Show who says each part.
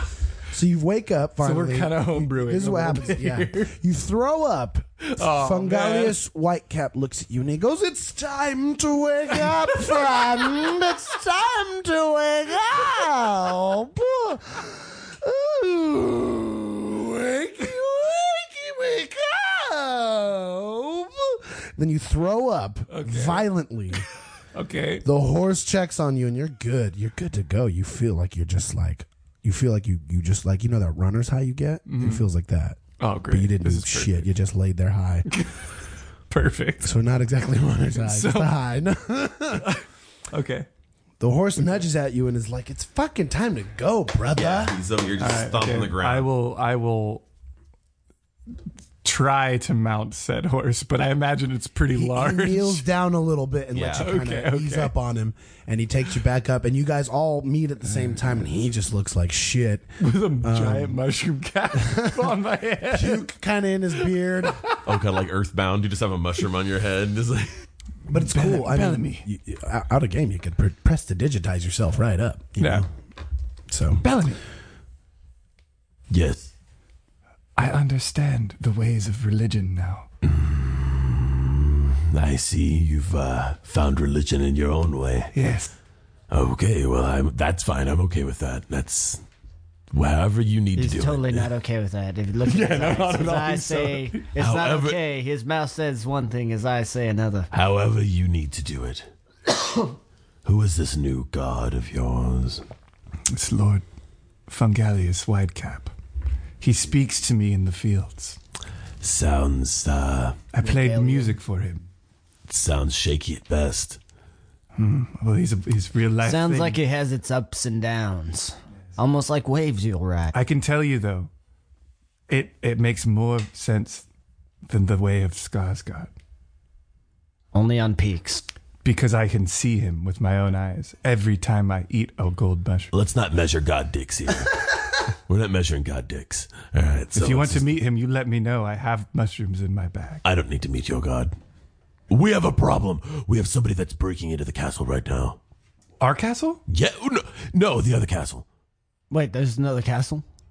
Speaker 1: so you wake up
Speaker 2: So
Speaker 1: finally.
Speaker 2: we're kind of homebrewing.
Speaker 1: this is
Speaker 2: a
Speaker 1: what
Speaker 2: little
Speaker 1: happens.
Speaker 2: bit
Speaker 1: Yeah,
Speaker 2: here. Oh,
Speaker 1: you throw up. Fungalius Whitecap looks at you and he goes, "It's time to wake up, friend. It's time to wake up." Ooh, wakey, wakey, wake up! Then you throw up violently.
Speaker 2: Okay.
Speaker 1: The horse checks on you, and you're good. You're good to go. You feel like you're just like you feel like you you just like you know that runner's high you get. It feels like that,
Speaker 2: Mm-hmm. Oh,
Speaker 1: but
Speaker 2: great.
Speaker 1: you didn't
Speaker 2: This
Speaker 1: do
Speaker 2: is
Speaker 1: shit. You just laid there high.
Speaker 2: Perfect.
Speaker 1: So not exactly runner's high.
Speaker 2: So-
Speaker 1: just the high.
Speaker 2: Okay.
Speaker 1: the horse nudges at you and is like, "It's fucking time to go, brother."
Speaker 3: He's over here just stomping
Speaker 2: Okay.
Speaker 3: the ground.
Speaker 2: I will. I will try to mount said horse, but I imagine it's pretty
Speaker 1: He-
Speaker 2: large.
Speaker 1: He kneels down a little bit and lets you
Speaker 3: Yeah.
Speaker 1: kind of
Speaker 2: Okay,
Speaker 1: ease
Speaker 2: okay.
Speaker 1: up on him, and he takes you back up, and you guys all meet at the same
Speaker 2: Uh.
Speaker 1: time, and he just looks like shit.
Speaker 2: with a giant mushroom cap on my head.
Speaker 1: Puke kind of in his beard,
Speaker 3: Oh god, like Earthbound, you just have a mushroom on your head. Just like,
Speaker 1: but it's cool. I mean,
Speaker 2: Bellamy.
Speaker 1: you, you- out of game, you could pre- press to digitize yourself right up. you
Speaker 2: No.
Speaker 1: know? So
Speaker 2: Bellamy,
Speaker 3: yes,
Speaker 2: I understand the ways of religion now.
Speaker 3: I see you've uh, found religion in your own way.
Speaker 2: Yes.
Speaker 3: Okay, well, I'm, that's fine. I'm okay with that. That's however you need
Speaker 4: He's
Speaker 3: to do
Speaker 4: totally
Speaker 3: it.
Speaker 4: not okay with that. If you look at his eyes, his eyes say it's
Speaker 3: However-
Speaker 4: not okay. His mouth says one thing, his eyes say another.
Speaker 3: However you need to do it. Who is this new god of yours?
Speaker 2: It's Lord Fungalius Whitecap. He speaks to me in the fields.
Speaker 3: Sounds uh,
Speaker 2: I played music for him.
Speaker 3: sounds shaky at best.
Speaker 2: Well, he's a he's real life.
Speaker 4: Sounds
Speaker 2: thing.
Speaker 4: like it has its ups and downs, almost like waves you'll ride.
Speaker 2: I can tell you though, it it makes more sense than the way of Skarsgård
Speaker 4: Only on peaks.
Speaker 2: because I can see him with my own eyes every time I eat a gold mushroom.
Speaker 3: Let's not measure god dicks here. We're not measuring god dicks. All right. So
Speaker 2: if you want
Speaker 3: let's
Speaker 2: to
Speaker 3: just-
Speaker 2: meet him, you let me know. I have mushrooms in my bag.
Speaker 3: I don't need to meet your god. We have a problem. We have somebody that's breaking into the castle right now.
Speaker 2: Our castle?
Speaker 3: Yeah, oh, no, no, the other castle.
Speaker 4: Wait, there's another castle